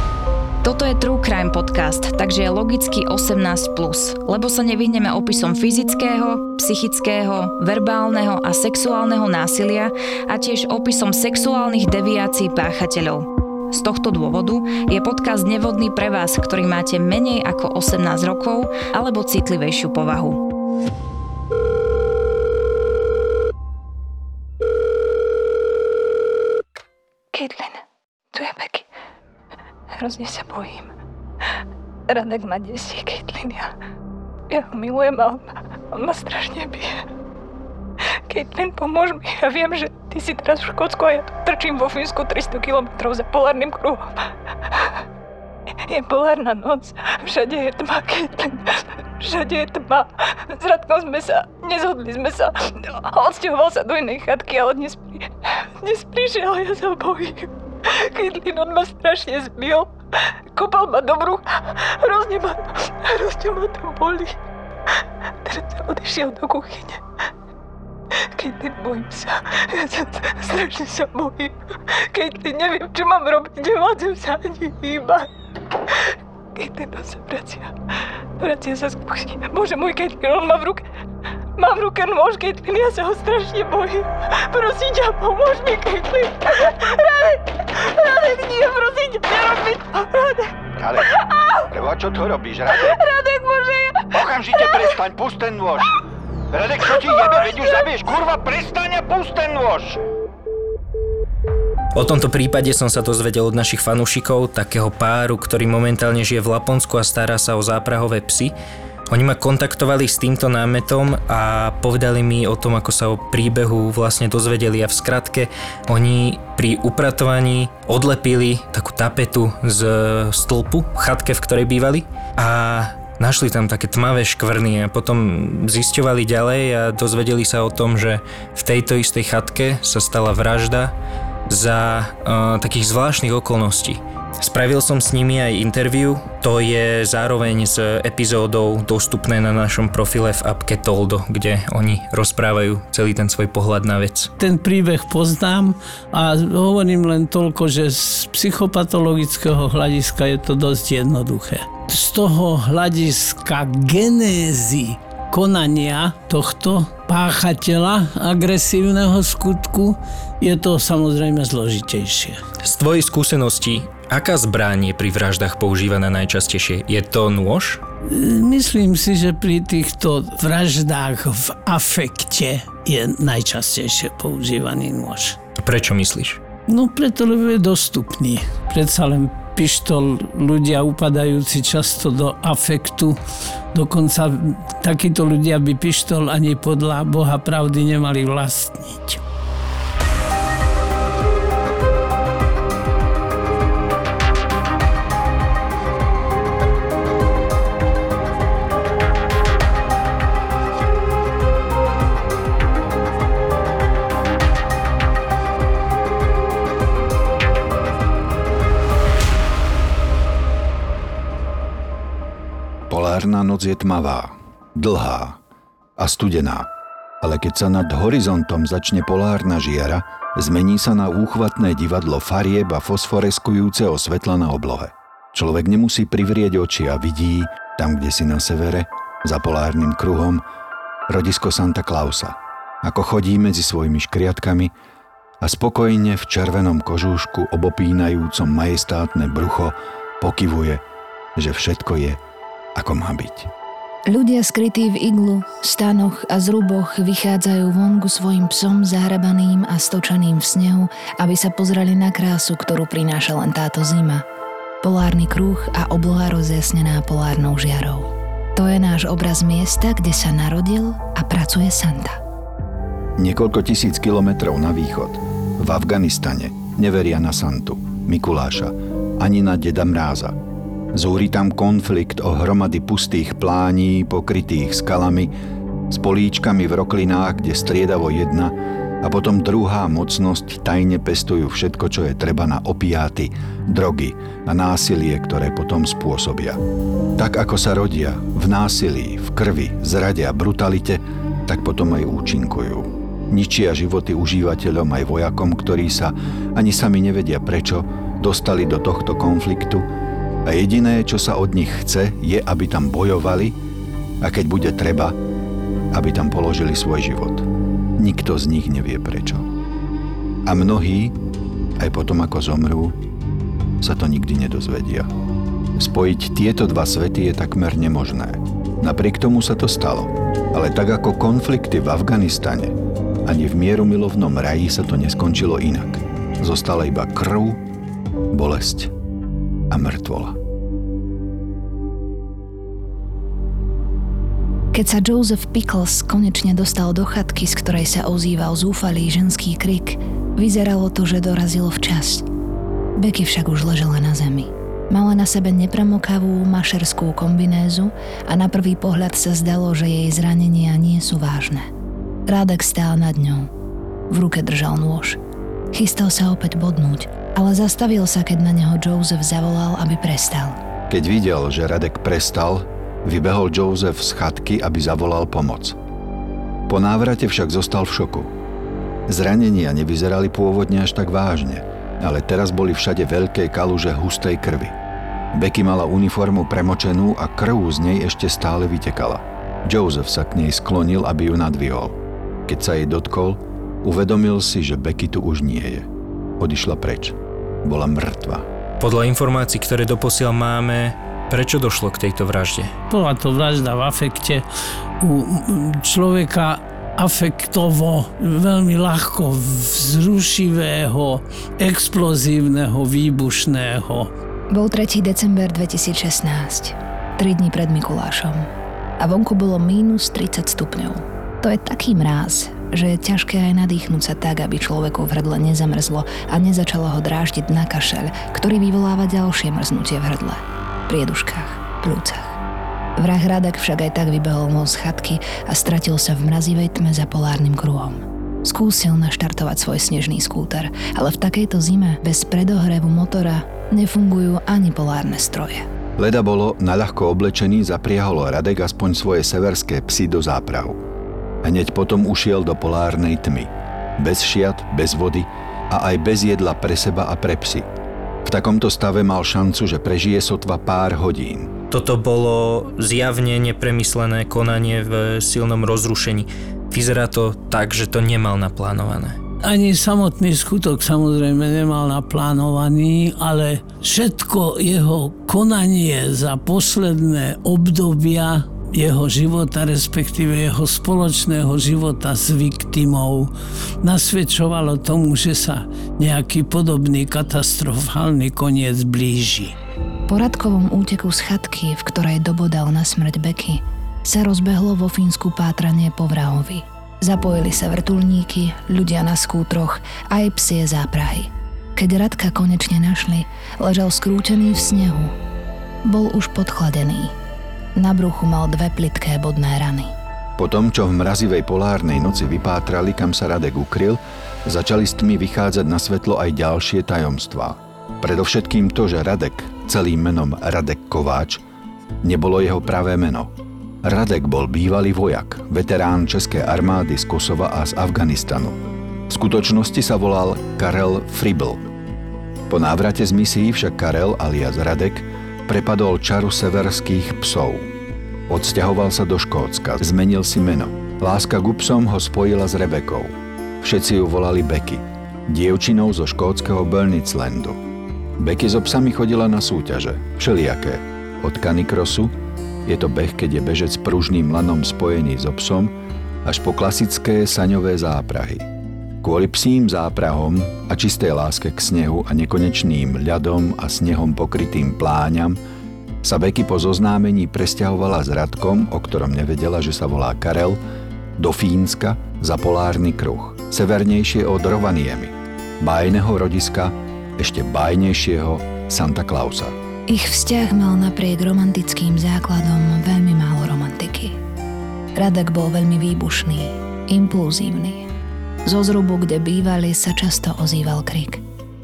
Toto je True Crime podcast, takže je logicky 18+, lebo sa nevyhneme opisom fyzického, psychického, verbálneho a sexuálneho násilia a tiež opisom sexuálnych deviácií páchateľov. Z tohto dôvodu je podcast nevhodný pre vás, ktorý máte menej ako 18 rokov alebo citlivejšiu povahu. Caitlin, tu je Becky. Hrozne sa bojím. Radek ma desí, Caitlin. Ja, ja ho milujem a on, on ma strašne bije. Caitlin, pomôž mi. Ja viem, že ty si teraz v Škótsku a ja tu trčím vo Fínsku 300 km za polárnym kruhom. Je polárna noc. Všade je tma, Caitlin. Všade je tma. S Radkom sme sa, nezhodli sme sa. Odsťahoval sa do inej chatky, ale dnes, pri, dnes prišiel ja sa bojím. Caitlin, on ma strašne zbil. Kopal ma do brucha. Hrozne ma, hrozne ma to boli. Teraz odišiel do kuchyne. Caitlin, bojím sa. Ja sa, strašne sa bojím. Caitlin, neviem, čo mám robiť. Nevládzem sa ani hýbať. Caitlin, on sa vracia. Vracia sa z kuchyne. Bože môj, Caitlin, on má v ruke... Mám v ruke nôž, Caitlin, ja sa ho strašne bojím. Prosím ťa, pomôž mi, Caitlin. Radek, Radek, nie, prosím ťa, nerob mi to. Radek, Radek, preba, čo to robíš, Radek? Radek, Bože, ja... Okamžite prestaň, pust ten nôž. Radek, čo ti jebe, veď už zabiješ, kurva, prestaň a pust ten nôž. O tomto prípade som sa dozvedel od našich fanúšikov, takého páru, ktorý momentálne žije v Laponsku a stará sa o záprahové psy. Oni ma kontaktovali s týmto námetom a povedali mi o tom, ako sa o príbehu vlastne dozvedeli a v skratke oni pri upratovaní odlepili takú tapetu z stĺpu v chatke, v ktorej bývali a Našli tam také tmavé škvrny a potom zisťovali ďalej a dozvedeli sa o tom, že v tejto istej chatke sa stala vražda za uh, takých zvláštnych okolností. Spravil som s nimi aj interview, to je zároveň s epizódou dostupné na našom profile v appke Toldo, kde oni rozprávajú celý ten svoj pohľad na vec. Ten príbeh poznám a hovorím len toľko, že z psychopatologického hľadiska je to dosť jednoduché. Z toho hľadiska genézy konania tohto páchateľa agresívneho skutku je to samozrejme zložitejšie. Z tvojej skúsenosti, aká zbraň je pri vraždách používaná najčastejšie? Je to nôž? Myslím si, že pri týchto vraždách v afekte je najčastejšie používaný nôž. Prečo myslíš? No preto, lebo je dostupný. Predsa len pištol ľudia upadajúci často do afektu. Dokonca takíto ľudia by pištol ani podľa Boha pravdy nemali vlastniť. Noc je tmavá, dlhá a studená. Ale keď sa nad horizontom začne polárna žiara, zmení sa na úchvatné divadlo farieb a fosforeskujúceho svetla na oblohe. Človek nemusí privrieť oči a vidí, tam kde si na severe, za polárnym kruhom, rodisko Santa Clausa. Ako chodí medzi svojimi škriatkami a spokojne v červenom kožúšku obopínajúcom majestátne brucho pokyvuje, že všetko je ako má byť. Ľudia skrytí v iglu, stanoch a zruboch vychádzajú von ku svojim psom zahrabaným a stočaným v snehu, aby sa pozreli na krásu, ktorú prináša len táto zima. Polárny kruh a obloha rozjasnená polárnou žiarou. To je náš obraz miesta, kde sa narodil a pracuje Santa. Niekoľko tisíc kilometrov na východ, v Afganistane, neveria na Santu, Mikuláša, ani na Deda Mráza – Zúri tam konflikt o hromady pustých plání pokrytých skalami s políčkami v roklinách, kde striedavo jedna A potom druhá mocnosť tajne pestujú všetko, čo je treba na opiáty, drogy a násilie, ktoré potom spôsobia. Tak ako sa rodia v násilí, v krvi, zrade a brutalite, tak potom aj účinkujú. Ničia životy užívateľom aj vojakom, ktorí sa ani sami nevedia prečo dostali do tohto konfliktu a jediné, čo sa od nich chce, je, aby tam bojovali a keď bude treba, aby tam položili svoj život. Nikto z nich nevie prečo. A mnohí, aj potom ako zomrú, sa to nikdy nedozvedia. Spojiť tieto dva svety je takmer nemožné. Napriek tomu sa to stalo. Ale tak ako konflikty v Afganistane, ani v mieru milovnom raji sa to neskončilo inak. Zostala iba krv, bolesť a mŕtvola. Keď sa Joseph Pickles konečne dostal do chatky, z ktorej sa ozýval zúfalý ženský krik, vyzeralo to, že dorazilo včas. Becky však už ležela na zemi. Mala na sebe nepremokavú mašerskú kombinézu a na prvý pohľad sa zdalo, že jej zranenia nie sú vážne. Rádek stál nad ňou. V ruke držal nôž. Chystal sa opäť bodnúť, ale zastavil sa, keď na neho Joseph zavolal, aby prestal. Keď videl, že Radek prestal, Vybehol Joseph z chatky, aby zavolal pomoc. Po návrate však zostal v šoku. Zranenia nevyzerali pôvodne až tak vážne, ale teraz boli všade veľké kaluže hustej krvi. Becky mala uniformu premočenú a krv z nej ešte stále vytekala. Joseph sa k nej sklonil, aby ju nadvihol. Keď sa jej dotkol, uvedomil si, že Becky tu už nie je. Odišla preč. Bola mŕtva. Podľa informácií, ktoré doposiaľ máme, Prečo došlo k tejto vražde? Bola to vražda v afekte u človeka afektovo, veľmi ľahko vzrušivého, explozívneho, výbušného. Bol 3. december 2016, 3 dní pred Mikulášom. A vonku bolo mínus 30 stupňov. To je taký mráz, že je ťažké aj nadýchnúť sa tak, aby človeku v hrdle nezamrzlo a nezačalo ho dráždiť na kašeľ, ktorý vyvoláva ďalšie mrznutie v hrdle prieduškách, plúcach. Vrah Radek však aj tak vybehol von z chatky a stratil sa v mrazivej tme za polárnym kruhom. Skúsil naštartovať svoj snežný skúter, ale v takejto zime bez predohrevu motora nefungujú ani polárne stroje. Leda bolo naľahko oblečený, zapriahol Radek aspoň svoje severské psy do záprahu. Hneď potom ušiel do polárnej tmy. Bez šiat, bez vody a aj bez jedla pre seba a pre psy – v takomto stave mal šancu, že prežije sotva pár hodín. Toto bolo zjavne nepremyslené konanie v silnom rozrušení. Vyzerá to tak, že to nemal naplánované. Ani samotný skutok samozrejme nemal naplánovaný, ale všetko jeho konanie za posledné obdobia jeho života, respektíve jeho spoločného života s viktimou, nasvedčovalo tomu, že sa nejaký podobný katastrofálny koniec blíži. Po Radkovom úteku z chatky, v ktorej dobodal na smrť Beky, sa rozbehlo vo Fínsku pátranie po vrahovi. Zapojili sa vrtulníky, ľudia na skútroch aj psie záprahy. Keď Radka konečne našli, ležal skrútený v snehu. Bol už podchladený na bruchu mal dve plitké bodné rany. Po tom, čo v mrazivej polárnej noci vypátrali, kam sa Radek ukryl, začali s tmy vychádzať na svetlo aj ďalšie tajomstvá. Predovšetkým to, že Radek, celým menom Radek Kováč, nebolo jeho pravé meno. Radek bol bývalý vojak, veterán Českej armády z Kosova a z Afganistanu. V skutočnosti sa volal Karel Fribl. Po návrate z misií však Karel alias Radek prepadol čaru severských psov. Odsťahoval sa do Škótska, zmenil si meno. Láska k psom ho spojila s Rebekou. Všetci ju volali Becky, dievčinou zo škótskeho Burnitzlandu. Becky so psami chodila na súťaže, všelijaké. Od kanikrosu, je to beh, keď je bežec pružným lanom spojený so psom, až po klasické saňové záprahy. Kvôli psím záprahom a čistej láske k snehu a nekonečným ľadom a snehom pokrytým pláňam sa Beky po zoznámení presťahovala s Radkom, o ktorom nevedela, že sa volá Karel, do Fínska za polárny kruh, severnejšie od Rovaniemi, bájneho rodiska, ešte bájnejšieho Santa Clausa. Ich vzťah mal napriek romantickým základom veľmi málo romantiky. Radek bol veľmi výbušný, impulzívny Zo zrubu, kde bývali, sa často ozýval krik.